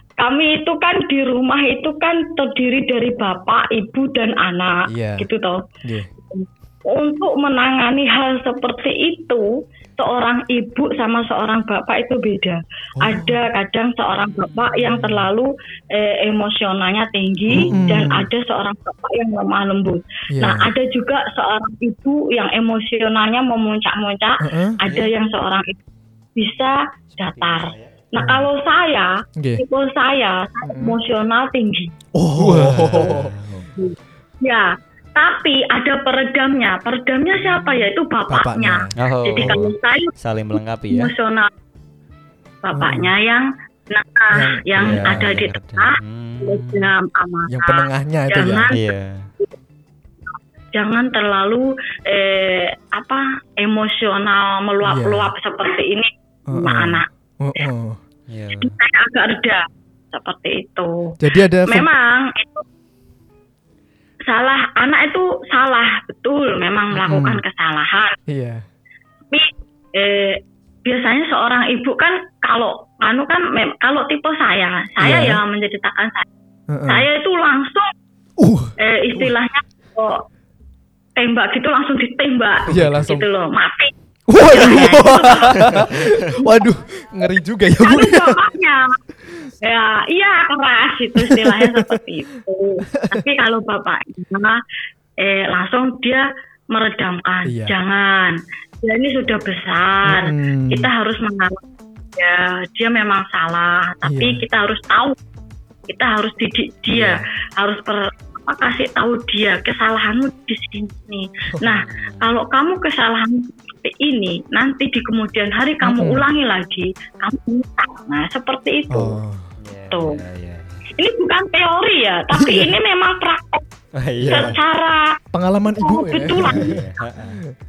kami itu kan di rumah itu kan terdiri dari bapak, ibu dan anak, Iya. gitu toh. Iya. Untuk menangani hal seperti itu, seorang ibu sama seorang bapak itu beda. Oh. Ada kadang seorang bapak yang terlalu eh, emosionalnya tinggi Mm-mm. dan ada seorang bapak yang lemah lembut. Iya. Nah, ada juga seorang ibu yang emosionalnya memuncak-muncak, Heeh. ada yang seorang ibu bisa datar. Nah, Hmm. kalau saya, Nggih. tipe saya, saya emosional tinggi. Oh. Ya, tapi ada peredamnya. Peredamnya siapa ya? Itu bapaknya. Oh, Jadi kalau saya saling melengkapi ya. emosional, bapaknya yang nah, yang, iya, ada di yang tengah, Hmm, dengan amanah. Yang penengahnya itu ya. Jangan Iya. jangan terlalu eh, apa emosional meluap-luap Iya. seperti ini sama Heeh. anak. Oh, oh. Iya. Jadi saya agak reda seperti itu. Jadi ada Memang itu salah anak itu salah betul memang melakukan Mm-mm. kesalahan. Iya. Tapi eh, biasanya seorang ibu kan kalau anu kan mem- kalau tipe saya, saya Iya. yang menceritakan saya. Heeh. Saya itu langsung Uh, eh, istilahnya kok tembak gitu langsung ditembak Iya, langsung. gitu loh mati waduh. waduh, ngeri juga ya, Bu. Bapaknya ya iya keras itu istilahnya seperti itu tapi kalau bapaknya eh langsung dia meredamkan Iya. jangan dia ini sudah besar Mm-mm. kita harus mengalah ya dia memang salah tapi Iya. kita harus tahu kita harus didik dia harus per kasih tahu dia kesalahanmu di sini nah kalau kamu kesalahan seperti ini nanti di kemudian hari kamu Mm-mm. ulangi lagi kamu minta nah seperti itu Oh. Iya, Tuh. iya, iya. ini bukan teori ya tapi Iya. ini memang praktek Oh, iya. secara Pengalaman Ibu oh, ya. Iya,